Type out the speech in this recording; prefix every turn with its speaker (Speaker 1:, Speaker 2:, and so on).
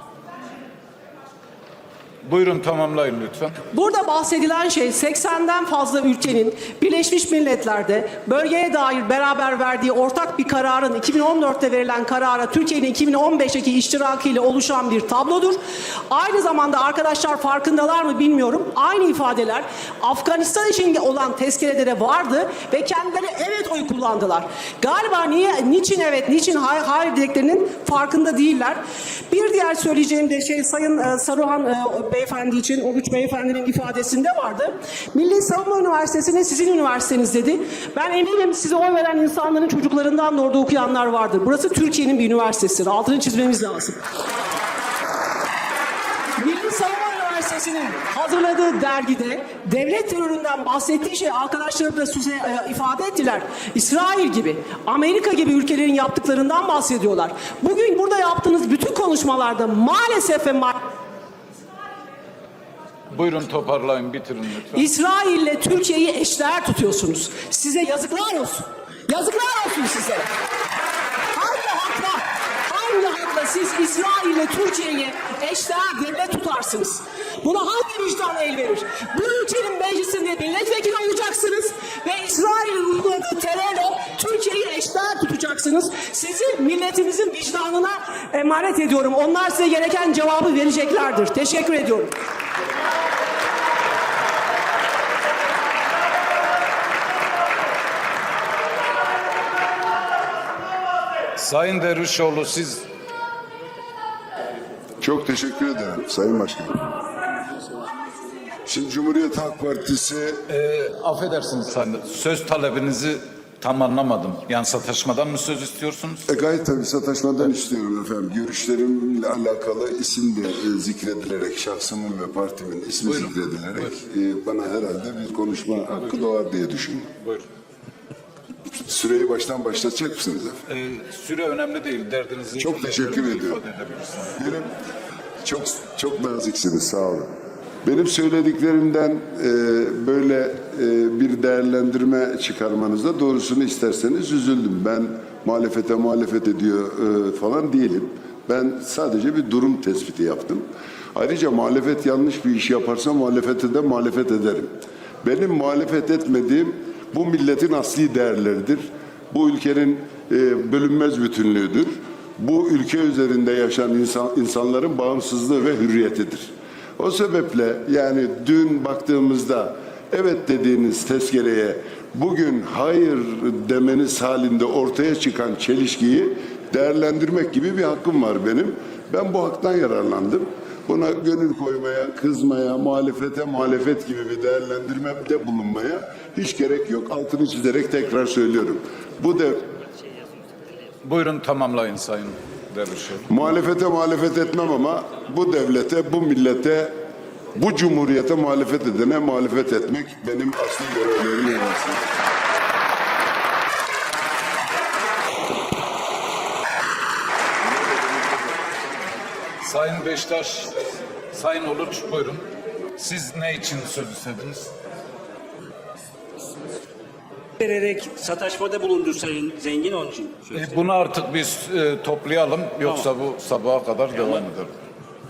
Speaker 1: Buyurun tamamlayın lütfen.
Speaker 2: Burada bahsedilen şey 80'den fazla ülkenin Birleşmiş Milletler'de bölgeye dair beraber verdiği ortak bir kararın 2014'te verilen karara Türkiye'nin 2015'teki iştirakıyla oluşan bir tablodur. Aynı zamanda arkadaşlar farkındalar mı bilmiyorum. Aynı ifadeler Afganistan için olan tezkerede de vardı ve kendileri evet oy kullandılar. Galiba niye, niçin evet, niçin hayır, hayır dediklerinin farkında değiller. Bir diğer söyleyeceğim de şey Sayın e, Saruhan e, beyefendi için, Oruç beyefendinin ifadesinde vardı. Milli Savunma Üniversitesi'ne sizin üniversiteniz dedi. Ben eminim size oy veren insanların çocuklarından da orada okuyanlar vardır. Burası Türkiye'nin bir üniversitesidir. Altını çizmemiz lazım. Milli Savunma Üniversitesi'nin hazırladığı dergide devlet teröründen bahsettiği şey arkadaşlarım da size e, ifade ettiler. İsrail gibi, Amerika gibi ülkelerin yaptıklarından bahsediyorlar. Bugün burada yaptığınız bütün konuşmalarda maalesef ve ma-
Speaker 1: Buyurun toparlayın bitirin lütfen.
Speaker 2: İsrail'le Türkiye'yi eşdeğer tutuyorsunuz. Size yazıklar olsun. Yazıklar olsun size. Hangi hakla, hangi hakla siz İsrail'le Türkiye'yi eşdeğer devlet tutarsınız? Buna hangi vicdan el verir? Bu ülkenin meclisinde milletvekili olacaksınız ve İsrail'in uyguladığı terörle Türkiye'yi eşdeğer tutacaksınız. Sizi milletimizin vicdanına emanet ediyorum. Onlar size gereken cevabı vereceklerdir. Teşekkür ediyorum.
Speaker 1: Sayın Dervişoğlu siz
Speaker 3: Çok teşekkür ederim Sayın Başkanım. Şimdi Cumhuriyet Halk Partisi
Speaker 1: e, affedersiniz sayın söz talebinizi tam anlamadım. Yani sataşmadan mı söz istiyorsunuz?
Speaker 3: e, gayet tabii sataşmadan istiyorum efendim. Görüşlerimle alakalı isim de e, zikredilerek, şahsımın ve partimin ismi
Speaker 1: Buyurun.
Speaker 3: zikredilerek e, bana herhalde bir konuşma hakkı doğar diye düşünüyorum.
Speaker 1: Buyurun.
Speaker 3: Süreyi baştan başlatacak mısınız efendim?
Speaker 1: E, süre önemli değil. Derdinizi
Speaker 3: Çok teşekkür ediyorum. Benim çok çok naziksiniz sağ olun. Benim söylediklerimden e, böyle e, bir değerlendirme çıkarmanızda doğrusunu isterseniz üzüldüm. Ben muhalefete muhalefet ediyor e, falan değilim. Ben sadece bir durum tespiti yaptım. Ayrıca muhalefet yanlış bir iş yaparsa muhalefete de muhalefet ederim. Benim muhalefet etmediğim bu milletin asli değerleridir. Bu ülkenin e, bölünmez bütünlüğüdür. Bu ülke üzerinde yaşayan insan, insanların bağımsızlığı ve hürriyetidir. O sebeple yani dün baktığımızda evet dediğiniz tezkereye bugün hayır demeniz halinde ortaya çıkan çelişkiyi değerlendirmek gibi bir hakkım var benim. Ben bu haktan yararlandım. Buna gönül koymaya, kızmaya, muhalefete muhalefet gibi bir değerlendirmede bulunmaya hiç gerek yok. Altını çizerek tekrar söylüyorum. Bu da
Speaker 1: Buyurun tamamlayın Sayın Dervişoğlu.
Speaker 3: muhalefete muhalefet etmem ama bu devlete, bu millete, bu cumhuriyete muhalefet edene muhalefet etmek benim asli görevlerim
Speaker 1: Sayın Beştaş, Sayın Uluç buyurun. Siz ne için söz istediniz?
Speaker 4: vererek sataşmada bulundu Sayın Zengin onun için.
Speaker 1: E, bunu artık biz e, toplayalım yoksa bu sabaha kadar devam eder.